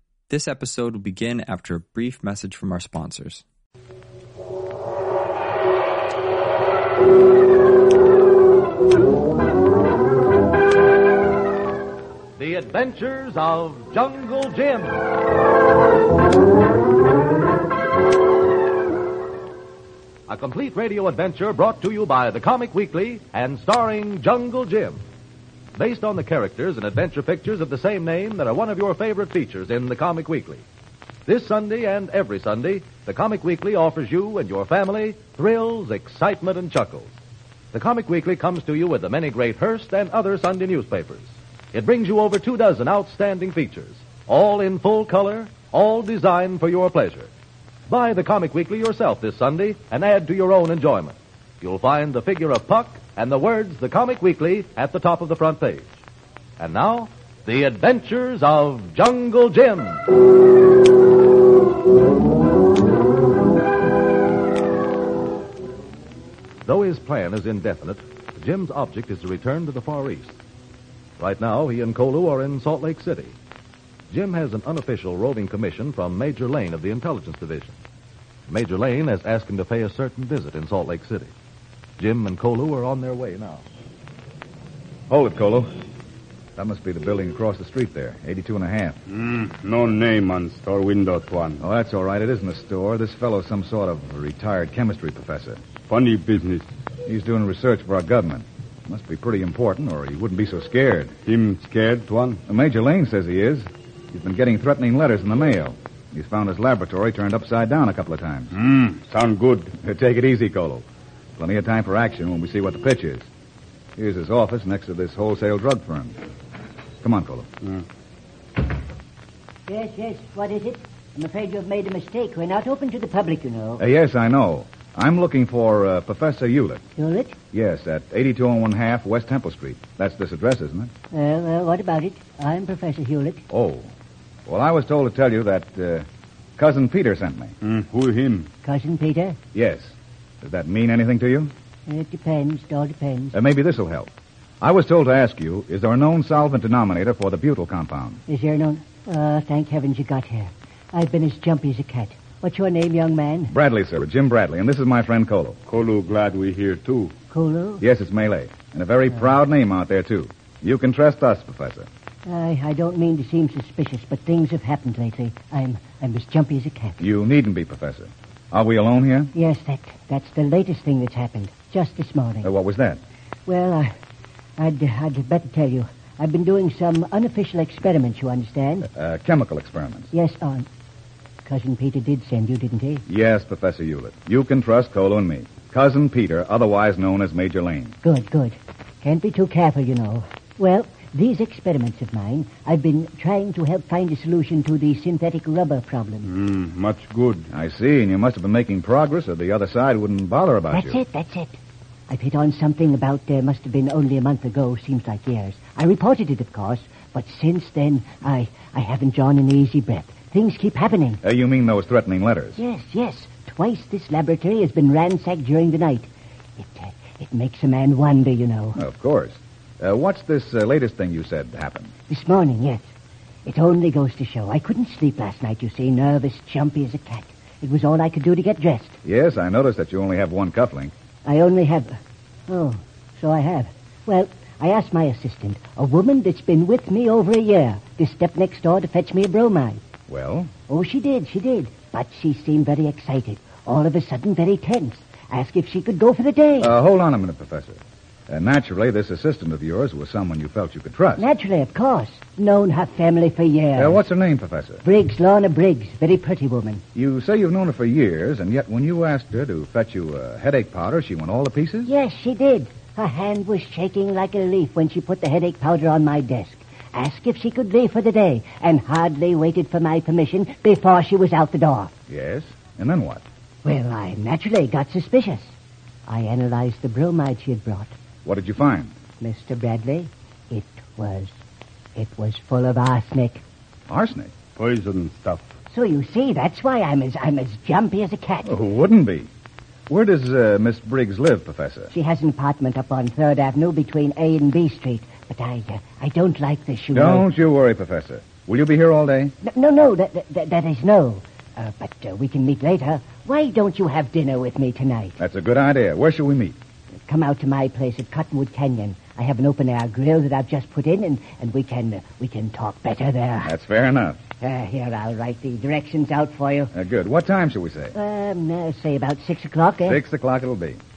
This episode will begin after a brief message from our sponsors. The Adventures of Jungle Jim. A complete radio adventure brought to you by the Comic Weekly and starring Jungle Jim. Based on the characters and adventure pictures of the same name that are one of your favorite features in the Comic Weekly. This Sunday and every Sunday, the Comic Weekly offers you and your family thrills, excitement, and chuckles. The Comic Weekly comes to you with the many great Hearst and other Sunday newspapers. It brings you over two dozen outstanding features, all in full color, all designed for your pleasure. Buy the Comic Weekly yourself this Sunday and add to your own enjoyment. You'll find the figure of Puck and the words The Comic Weekly at the top of the front page. And now, The Adventures of Jungle Jim. Though his plan is indefinite, Jim's object is to return to the Far East. Right now, he and Kolu are in Salt Lake City. Jim has an unofficial roving commission from Major Lane of the Intelligence Division. Major Lane has asked him to pay a certain visit in Salt Lake City. Jim and Kolu are on their way now. Hold it, Colo. That must be the building across the street there, 82 and a half. No name on store window, Tuan. Oh, that's all right. It isn't a store. This fellow's some sort of retired chemistry professor. Funny business. He's doing research for our government. Must be pretty important, or he wouldn't be so scared. Him scared, Tuan? Major Lane says he is. He's been getting threatening letters in the mail. He's found his laboratory turned upside down a couple of times. Hmm, sound good. Take it easy, Colo. Plenty of time for action when we see what the pitch is. Here's his office next to this wholesale drug firm. Come on, Colo. Yes, yes. What is it? I'm afraid you've made a mistake. We're not open to the public, you know. Uh, yes, I know. I'm looking for uh, Professor Hewlett. Hewlett? Yes, at 82 and one half West Temple Street. That's this address, isn't it? Well, Uh, well, what about it? I'm Professor Hewlett. Oh. Well, I was told to tell you that uh, Cousin Peter sent me. Hmm, who him? Cousin Peter? Yes. Does that mean anything to you? It depends. It all depends. Uh, maybe this will help. I was told to ask you, is there a known solvent denominator for the butyl compound? Is there no... Ah, thank heavens you got here. I've been as jumpy as a cat. What's your name, young man? Bradley, sir. Jim Bradley, and this is my friend Colo. Kolu glad we here, too. Kolo? Yes, it's Malay. And a very proud name out there, too. You can trust us, Professor. I, I don't mean to seem suspicious, but things have happened lately. I'm I'm as jumpy as a cat. You needn't be, Professor. Are we alone here? Yes, that that's the latest thing that's happened. Just this morning. Uh, what was that? Well, I, I'd I'd better tell you. I've been doing some unofficial experiments, you understand? Uh, chemical experiments. Yes, Aunt. Cousin Peter did send you, didn't he? Yes, Professor Hewlett. You can trust Colo and me. Cousin Peter, otherwise known as Major Lane. Good, good. Can't be too careful, you know. Well, these experiments of mine, I've been trying to help find a solution to the synthetic rubber problem. Hmm, much good. I see, and you must have been making progress, or the other side wouldn't bother about that's you. it, that's it. I've hit on something about, uh, must have been only a month ago, seems like years. I reported it, of course, but since then, I, I haven't drawn an easy breath. Things keep happening. Uh, you mean those threatening letters? Yes, yes. Twice this laboratory has been ransacked during the night. It, uh, it makes a man wonder, you know. Of course. Uh, what's this uh, latest thing you said happened? This morning, yes. It only goes to show. I couldn't sleep last night, you see, nervous, jumpy as a cat. It was all I could do to get dressed. Yes, I noticed that you only have one cufflink. I only have. Oh, so I have. Well, I asked my assistant, a woman that's been with me over a year, to step next door to fetch me a bromide. Well, Oh, she did, she did. But she seemed very excited, all of a sudden very tense. Asked if she could go for the day. uh, hold on a minute, Professor. Uh, naturally, this assistant of yours was someone you felt you could trust. Naturally, of course. Known her family for years. Uh, what's her name, Professor? Briggs, Lorna Briggs, very pretty woman. You say you've known her for years, and yet when you asked her to fetch you a headache powder, she went all to pieces? Yes, she did. Her hand was shaking like a leaf when she put the headache powder on my desk. Asked if she could leave for the day, and hardly waited for my permission before she was out the door. Yes. And then what? Well, I naturally got suspicious. I analyzed the bromide she had brought. What did you find? Mr. Bradley, it was. It was full of arsenic. Arsenic. Poison stuff. So you see, that's why I'm as, I'm as jumpy as a cat. Who Oh, wouldn't be? Where does uh, Miss Briggs live, Professor? She has an apartment up on Third Avenue between A and B Street. But I, uh, I don't like the shoe. Don't you worry, Professor. Will you be here all day? No, no, no that, that, that is no. Uh, but uh, we can meet later. Why don't you have dinner with me tonight? That's a good idea. Where shall we meet? Come out to my place at Cottonwood Canyon. I have an open air grill that I've just put in, and, and we can uh, we can talk better there. That's fair enough. Uh, here, I'll write the directions out for you. Uh, good. What time shall we say? Um, uh, say about six o'clock. Eh? Six o'clock it'll be.